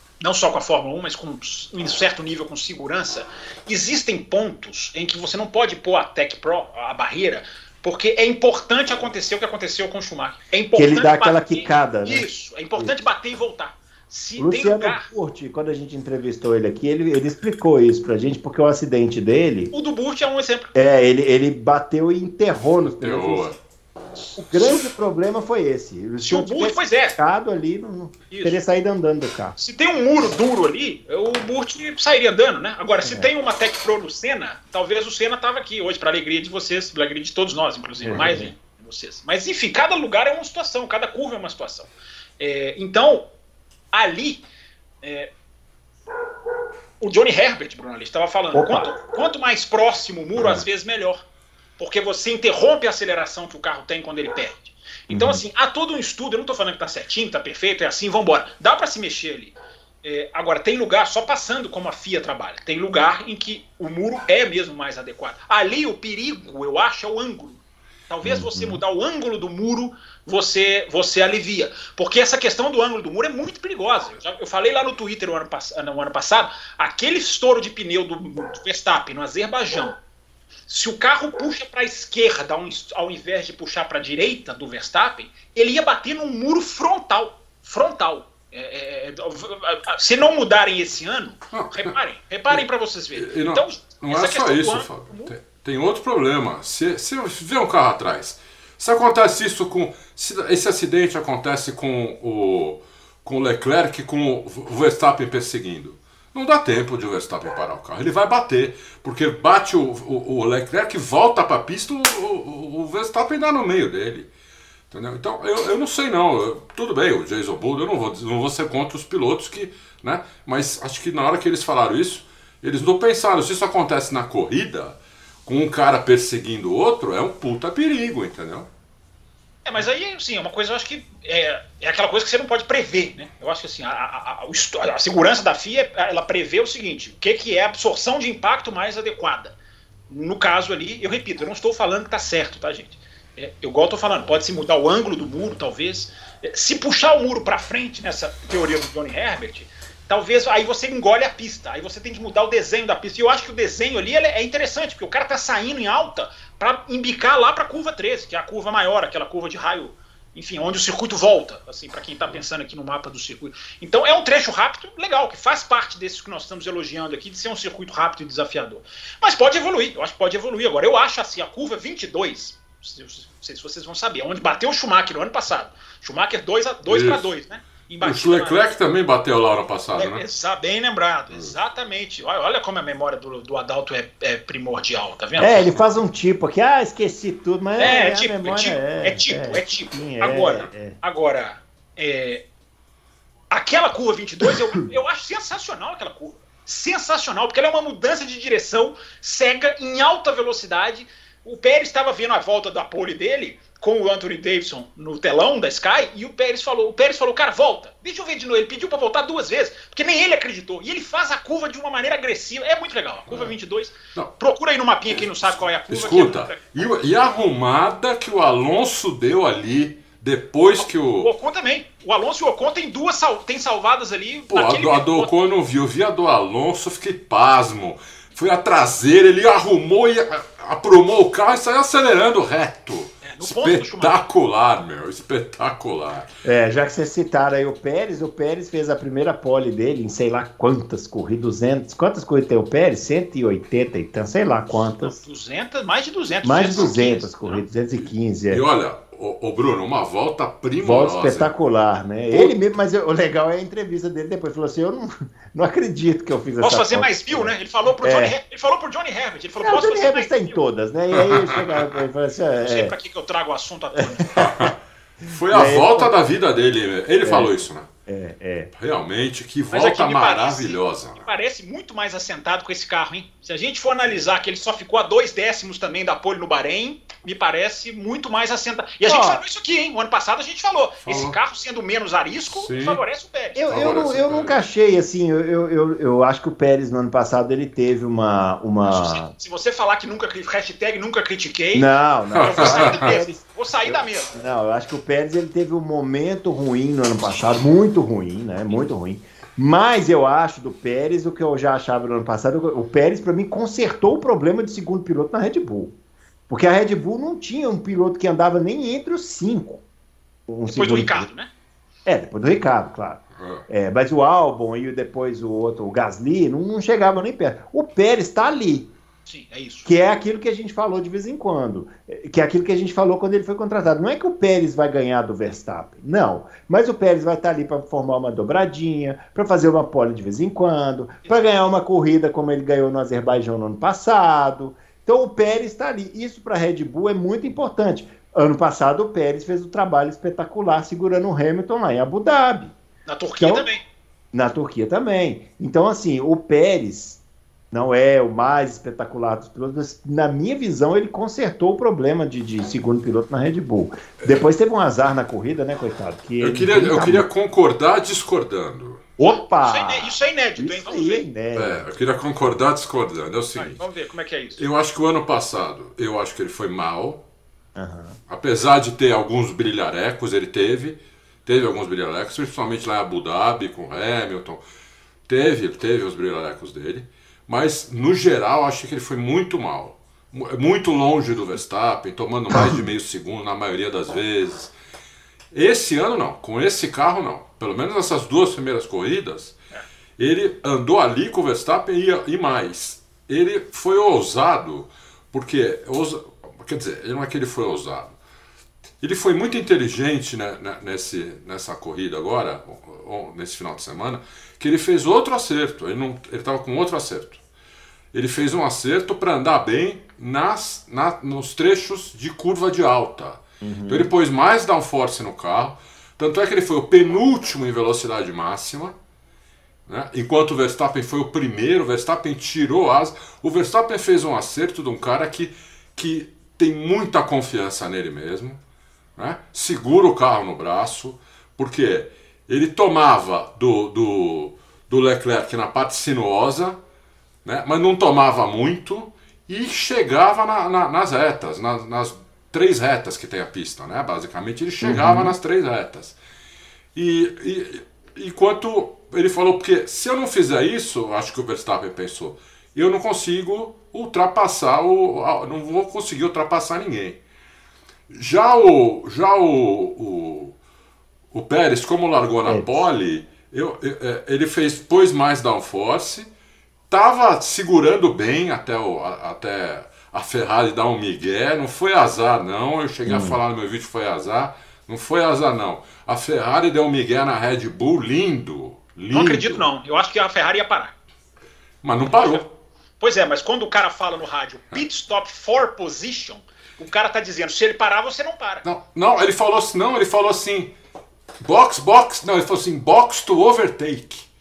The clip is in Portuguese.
não só com a Fórmula 1, mas com um certo nível com segurança, existem pontos em que você não pode pôr a Tech Pro, a barreira, porque é importante acontecer o que aconteceu com o Schumacher. É importante que ele dá aquela quicada. Né? Isso, é importante isso. bater e voltar. Se Luciano lugar... Curti, quando a gente entrevistou ele aqui, ele, ele explicou isso pra gente, porque o acidente dele. O do Burt é um exemplo. É, ele, ele bateu e enterrou nos pneus. O grande problema foi esse. Se o Burt, pois é. ali, não, teria saído andando do carro. Se tem um muro duro ali, o Burt sairia andando, né? Agora, se é. tem uma Tech Pro no Senna, talvez o Senna estava aqui hoje, para alegria de vocês, para alegria de todos nós, inclusive, é. mais de vocês. Mas, enfim, cada lugar é uma situação, cada curva é uma situação. É, então, ali, é, o Johnny Herbert, Bruno, ali estava falando, quanto, quanto, mais próximo o muro, é. às vezes melhor porque você interrompe a aceleração que o carro tem quando ele perde. Então, uhum. assim, há todo um estudo, eu não estou falando que está certinho, está perfeito, é assim, vamos embora. Dá para se mexer ali. É, agora, tem lugar, só passando como a FIA trabalha, tem lugar em que o muro é mesmo mais adequado. Ali o perigo, eu acho, é o ângulo. Talvez você mudar o ângulo do muro, você você alivia. Porque essa questão do ângulo do muro é muito perigosa. Eu, já, eu falei lá no Twitter no ano, no ano, passado, aquele estouro de pneu do, do Verstappen no Azerbaijão, se o carro puxa para a esquerda ao invés de puxar para a direita do Verstappen, ele ia bater num muro frontal. Frontal. É, é, é se não mudarem esse ano, reparem, reparem para vocês verem. Não, então, não é só isso, Fábio. Tem, tem, outro problema. Se, se vê um carro atrás, se acontece isso com. Se esse acidente acontece com o, com Leclerc com o Verstappen perseguindo. Não dá tempo de o Verstappen parar o carro. Ele vai bater, porque bate o, o, o Leclerc, volta para a pista, o, o, o Verstappen dá no meio dele. Entendeu? Então, eu, eu não sei não. Eu, tudo bem, o Jason Bull, eu não vou, não vou ser contra os pilotos que. Né? Mas acho que na hora que eles falaram isso, eles não pensaram, se isso acontece na corrida, com um cara perseguindo o outro, é um puta perigo, entendeu? É, mas aí, assim, é uma coisa, eu acho que é, é aquela coisa que você não pode prever, né? Eu acho que, assim, a, a, a, a segurança da FIA, ela prevê o seguinte, o que, que é a absorção de impacto mais adequada. No caso ali, eu repito, eu não estou falando que tá certo, tá, gente? É, eu igual estou falando, pode se mudar o ângulo do muro, talvez. É, se puxar o muro para frente nessa teoria do Johnny Herbert, talvez aí você engole a pista, aí você tem que mudar o desenho da pista. E eu acho que o desenho ali é interessante, porque o cara está saindo em alta para embicar lá para a curva 13, que é a curva maior, aquela curva de raio, enfim, onde o circuito volta, assim, para quem está pensando aqui no mapa do circuito. Então é um trecho rápido, legal, que faz parte desses que nós estamos elogiando aqui, de ser um circuito rápido e desafiador. Mas pode evoluir, eu acho que pode evoluir. Agora, eu acho assim, a curva 22, não sei se vocês vão saber, onde bateu o Schumacher no ano passado. Schumacher 2 para 2, né? O Leclerc também bateu lá no passado, é, né? bem lembrado, exatamente. Olha, olha como a memória do, do Adalto é, é, primordial, tá vendo? É, ele faz um tipo aqui, ah, esqueci tudo, mas é, é, tipo, é tipo, é, tipo, é, tipo. Sim, agora, agora, aquela curva 22, eu, eu acho sensacional aquela curva. Sensacional, porque ela é uma mudança de direção cega em alta velocidade o Pérez estava vendo a volta da pole dele com o Anthony Davidson no telão da Sky e o Pérez falou, o Pérez falou, cara, volta, deixa eu ver de novo. Ele pediu para voltar duas vezes, porque nem ele acreditou. E ele faz a curva de uma maneira agressiva. É muito legal. A curva 22. Não. Procura aí no mapinha quem não sabe qual é a curva. Escuta, é e, e a arrumada que o Alonso deu ali depois que o. O Ocon também. O Alonso e o Ocon tem duas sal... tem salvadas ali. Pô, a do, a do Ocon eu não vi. Eu vi a do Alonso, fiquei pasmo. Foi a traseira, ele arrumou e aprumou o carro e saiu acelerando reto. É, espetacular, meu, espetacular. É, já que vocês citaram aí o Pérez, o Pérez fez a primeira pole dele em sei lá quantas corridas, 200. Quantas corridas tem o Pérez? 180 e então, sei lá quantas. 200, mais de 200. Mais de 200 corridas, 215. É. E olha, Ô, Bruno, uma volta primorosa. Volta espetacular, né? Ele mesmo, mas o legal é a entrevista dele depois. Falou assim: Eu não, não acredito que eu fiz essa Posso fazer mais mil, né? Ele falou pro, é. Johnny, ele falou pro Johnny Herbert. Ele falou: é, Posso o Johnny Herbert está em todas, né? E aí ele chega e fala assim: é, Não sei pra que, que eu trago o assunto à tona. Foi a volta da vida dele. Ele é. falou isso, né? É, é. Realmente, que volta me maravilhosa. Parece, me parece muito mais assentado com esse carro, hein? Se a gente for analisar que ele só ficou a dois décimos também da pole no Bahrein, me parece muito mais assentado. E a gente falou isso aqui, hein? O ano passado a gente falou. falou. Esse carro sendo menos arisco Sim. favorece o Pérez. Eu, eu, não, eu nunca achei assim. Eu, eu, eu acho que o Pérez no ano passado ele teve uma. uma... Se, se você falar que nunca. Hashtag nunca critiquei. Não, não. Eu vou sair da mesa. Vou sair da mesa. Não, eu acho que o Pérez ele teve um momento ruim no ano passado, muito ruim, né? Muito ruim. Mas eu acho do Pérez o que eu já achava no ano passado. O Pérez, para mim, consertou o problema de segundo piloto na Red Bull. Porque a Red Bull não tinha um piloto que andava nem entre os cinco. Um depois do Ricardo, piloto. né? É, depois do Ricardo, claro. Ah. É, mas o Albon e depois o outro, o Gasly, não, não chegavam nem perto. O Pérez está ali. Sim, é isso. Que é aquilo que a gente falou de vez em quando. Que é aquilo que a gente falou quando ele foi contratado. Não é que o Pérez vai ganhar do Verstappen, não. Mas o Pérez vai estar ali para formar uma dobradinha, para fazer uma pole de vez em quando, para ganhar uma corrida como ele ganhou no Azerbaijão no ano passado. Então o Pérez está ali. Isso para a Red Bull é muito importante. Ano passado o Pérez fez um trabalho espetacular segurando o Hamilton lá em Abu Dhabi. Na Turquia então, também. Na Turquia também. Então, assim, o Pérez não é o mais espetacular dos pilotos, mas na minha visão ele consertou o problema de, de segundo piloto na Red Bull. Depois teve um azar na corrida, né, coitado? Que eu queria, eu queria concordar discordando. Opa! Isso é inédito, isso hein? Vamos ver. É inédito. É, eu queria concordar discordando. É o seguinte. vamos ver como é que é isso. Eu acho que o ano passado, eu acho que ele foi mal. Uhum. Apesar de ter alguns brilharecos, ele teve. Teve alguns brilharecos, principalmente lá em Abu Dhabi, com Hamilton. Teve, teve os brilharecos dele. Mas, no geral, acho que ele foi muito mal. Muito longe do Verstappen, tomando mais de meio segundo na maioria das vezes. Esse ano não, com esse carro não. Pelo menos essas duas primeiras corridas, ele andou ali com o Verstappen e, e mais. Ele foi ousado, porque. Ousa, quer dizer, não é que ele foi ousado. Ele foi muito inteligente né, né nesse, nessa corrida agora, nesse final de semana, que ele fez outro acerto. Ele estava com outro acerto. Ele fez um acerto para andar bem nas, na, nos trechos de curva de alta. Uhum. Então ele pôs mais downforce no carro. Tanto é que ele foi o penúltimo em velocidade máxima. Né? Enquanto o Verstappen foi o primeiro, o Verstappen tirou asa. O Verstappen fez um acerto de um cara que, que tem muita confiança nele mesmo. Né? Segura o carro no braço, porque ele tomava do, do, do Leclerc na parte sinuosa, né? mas não tomava muito e chegava na, na, nas retas, nas, nas, três retas que tem a pista, né? basicamente ele chegava uhum. nas três retas. E, e enquanto ele falou, porque se eu não fizer isso, acho que o Verstappen pensou, eu não consigo ultrapassar o. não vou conseguir ultrapassar ninguém. Já o. Já o, o o Pérez, como largou na pole, eu, eu, é, ele fez, pôs mais downforce, estava segurando bem até, o, a, até a Ferrari dar um migué, não foi azar não, eu cheguei hum. a falar no meu vídeo que foi azar, não foi azar não. A Ferrari deu um migué na Red Bull, lindo, lindo. Não acredito não, eu acho que a Ferrari ia parar. Mas não parou. Pois é, mas quando o cara fala no rádio pit stop for position, o cara tá dizendo, se ele parar, você não para. Não, não ele falou assim, não, ele falou assim, Box, box, não, ele falou assim, box to overtake.